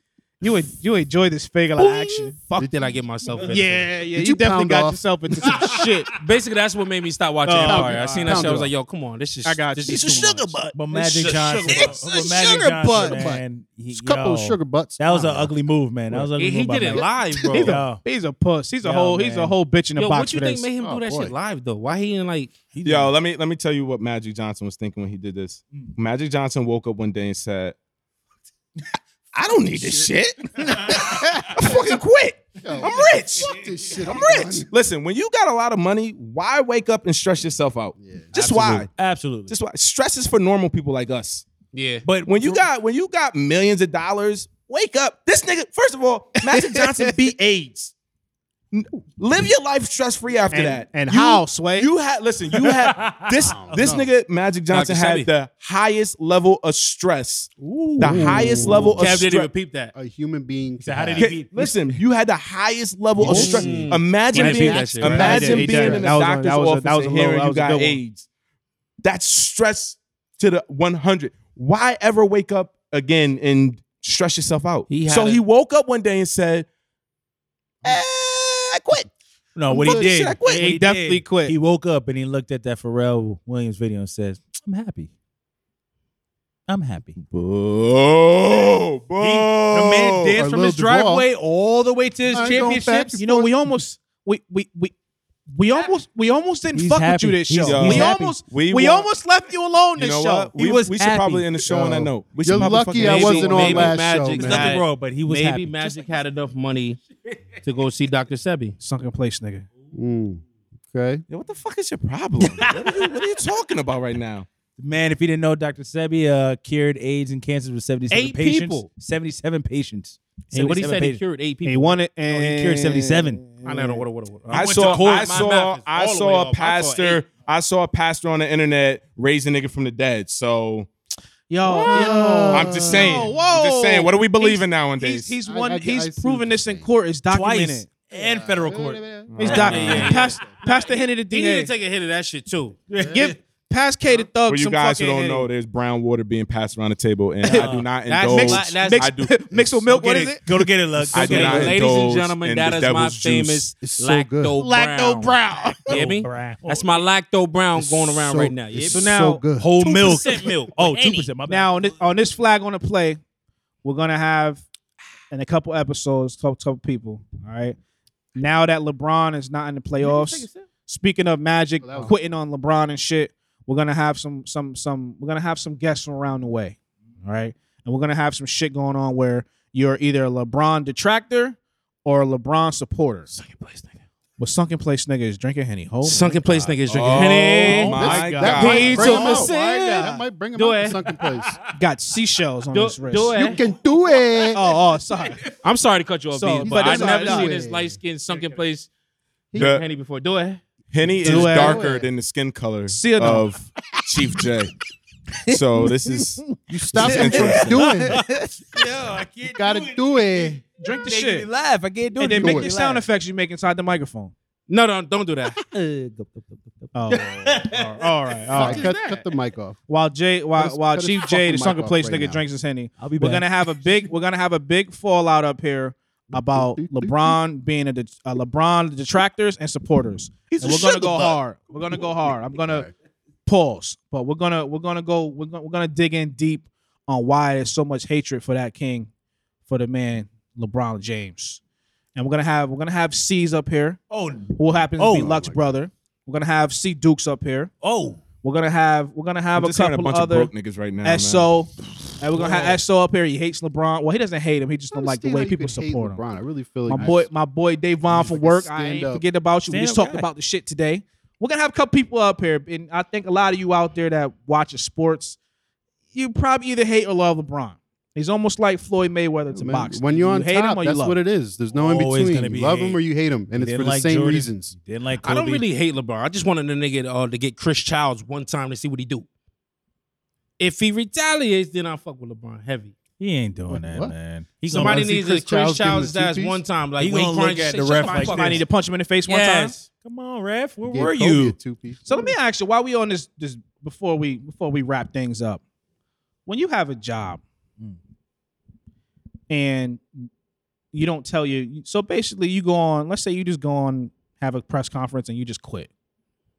You en- you enjoy this figure like action. Fuck did I get myself? in? Yeah, yeah. You, you definitely pound got off? yourself into some shit. Basically, that's what made me stop watching Oh, Empire. I seen that pound shit. I it was like, up. yo, come on, this is I got this you. is It's too much. But Magic sugar Johnson, butt. but It's a Magic sugar Johnson, butt. man, he- It's a couple of yo, sugar butts. That was an Wow. ugly move, man. That was an ugly He, he move. by did it live, Magic. bro. He's yo, a, he's a puss. He's a Yo, whole he's a man. whole bitch in a what box you for think this. made him Oh, do that boy. shit live though? Why he didn't Hmm. like? Yo, let me let me tell you what Magic Johnson was thinking when he did this. Magic Johnson woke up one day and said, "I don't need this shit. I fucking quit. I'm rich. Fuck this shit. I'm rich." Listen, when you got a lot of money, why wake up and stress yourself out? Yeah. Just why? Absolutely. Just why? Stress is for normal people like us. Yeah, but When you got when you got millions of dollars, wake up. This nigga, first of all, Magic Johnson beat AIDS. N- Live your life stress free after And, that. and You- how sway? you had listen. You had this. This nigga Magic Johnson Dr. Sebi. had the highest level of stress. The highest level of Kev didn't even stress. peep that. A human being. said, "How did he could have- beat- Listen, you had the highest level of stress. Mm. Imagine He beat being, that shit, right? imagine He did, he being did. in the That was a- doctor's that was a- office that was a and low- hearing that you was a got good one. AIDS. That's stress to the one hundred. Why ever wake up again and stress yourself out? He had so a- he woke up one day and said, eh, "I quit." No, what he Fuck, did, shit, I quit. what He definitely did, quit. He woke up and he looked at that Pharrell Williams video and says, "I'm happy. I'm happy." Boo, boo. He- the Oh, man danced Or from Lil his Duval. driveway all the way to his I ain't going back. championships. You know, we almost we we we we almost we almost didn't He's fuck happy. with you this show. He's- he's we happy. almost we, We want- almost left you alone You this know show. what? He We, was we should happy. probably end the show on that Yo, note. We should You're probably lucky fucking I end the wasn't show on maybe last Magic- show, There's man. Nothing Had- wrong, but he was Maybe happy. Just Magic had enough money to go see Dr. Sebi. Sunken place, nigga. Mm. Okay. Yo, what the fuck is your problem? what, are you, what are you talking about right now? Man, if you didn't know, Dr. Sebi uh, cured AIDS and cancer with 77 Eight patients. people. 77 patients. Hey, what he 77 said, he patients. cured eight He people. won it and he cured 77. I know, what, what, what, I, saw, I saw, I saw a pastor, I saw a pastor on the internet raise a nigga from the dead. So Yo, I'm Uh, just saying, Whoa, I'm just saying, what do we believe He's in nowadays? he's I- won. I- I see he's what proven you're this in saying. court. It's documented. Twice. And federal court. He's doc- Yeah, yeah, yeah. Pass, pass the Henny to He D. need to take a hit of that shit too. Give pass K to Thug For you some guys who fucking don't Henny. know, there's brown water being passed around the table, and I do not E. That's indulge. mixed- that's- I mixed, do. mixed with milk. What is it? Go to get it, Lug. Go I do get Okay, it, not Lug. ladies and indulge gentlemen, in that the is my devil's juice. famous It's so good. lacto brown. Lacto brown. You hear me? Brown. That's my lacto brown It's going around so- right now. Yeah, it's but so now good. Whole milk. 2% milk. Oh, Any. 2%. My bad. Now on this, on this flag on the play, we're gonna have in a couple episodes, couple, couple people. All right. Now that LeBron is not in the playoffs, speaking of Magic Oh, that was- quitting on LeBron and shit, we're gonna have some some some we're gonna have some guests from around the way. All right. And we're gonna have some shit going on where you're either a LeBron detractor or a LeBron supporter. Sunken place nigga. But sunken place nigga is drinking henny. Hold Sunken place nigga is drinking Oh Henny. my This- god! that might Pizza bring him out. machine. That might bring him Do out it. to sunken place. got seashells on Do- his wrist. do it. You- You can do it. Oh, oh, sorry. I'm sorry to cut you off, So, Beans, but but I've that's all never right. seen this light skinned sunken place The- Henny before. Do it. Henny is Do it. darker than the skin color Seal them. of Chief J. So this is You stop This him is from interesting. doing it. Yo, I can't Gotta do it. Drink the Making me shit. laugh. I can't do And it. then make Do the it. sound effects you make inside the microphone. No, no, don't do that. Oh, all right, all right. All right, cut, cut the mic off. While Jay, while, Cut his- while cut his Chief Jay, fucking the mic sunken off place right nigga, now. drinks his henny. I'll be We're back. gonna have a big, we're gonna have a big fallout up here about LeBron being a, det- uh LeBron detractors and supporters. and we're gonna go hard. We're gonna go hard. I'm gonna pause, but we're gonna we're gonna go we're gonna, we're gonna dig in deep on why there's so much hatred for that king, for the man LeBron James, and we're gonna have we're gonna have C's up here. Oh, who happens Oh. to be Luck's brother. We're gonna have C Dukes up here. oh. We're gonna have we're gonna have I'm a just hearing couple a bunch of other broke niggas right now. man. SO, and we're gonna have SO up here. He hates LeBron. Well, he doesn't hate him. He just don't like the Understand way how you people could hate support him. LeBron. I really feel My like boy, my boy Davon He's from like a work. I ain't stand-up- forget about you. We just stand-up talked guy. about the shit today. We're gonna have a couple people up here, and I think a lot of you out there that watches sports, you probably either hate or love LeBron. He's almost like Floyd Mayweather to Man, boxing. When you're on you hate top, him or you that's love what him. it is. There's no in Always between. gonna be You love hate. him or you hate him, and it's Didn't for the like same Jordan. reasons. Didn't like I Kobe. don't really hate LeBron. I just wanted the nigga uh, to get Chris Childs one time to see what he do. If he retaliates, then I fuck with LeBron heavy. He ain't doing that, What? man. He gonna- Somebody wanna see needs Chris a Chris Childs give him Childs a two that's piece? one time. Like He when gonna he look crunch at shit, the shut ref my like fucking I this. need to punch him in the face one time. Yes. Come on, ref. Where Gave were Kobe a you? two-piece. So let me ask you, while we on this, this before we before we wrap things up, when you have a job Mm. and you don't tell you, so basically you go on. Let's say you just go on have a press conference and you just quit.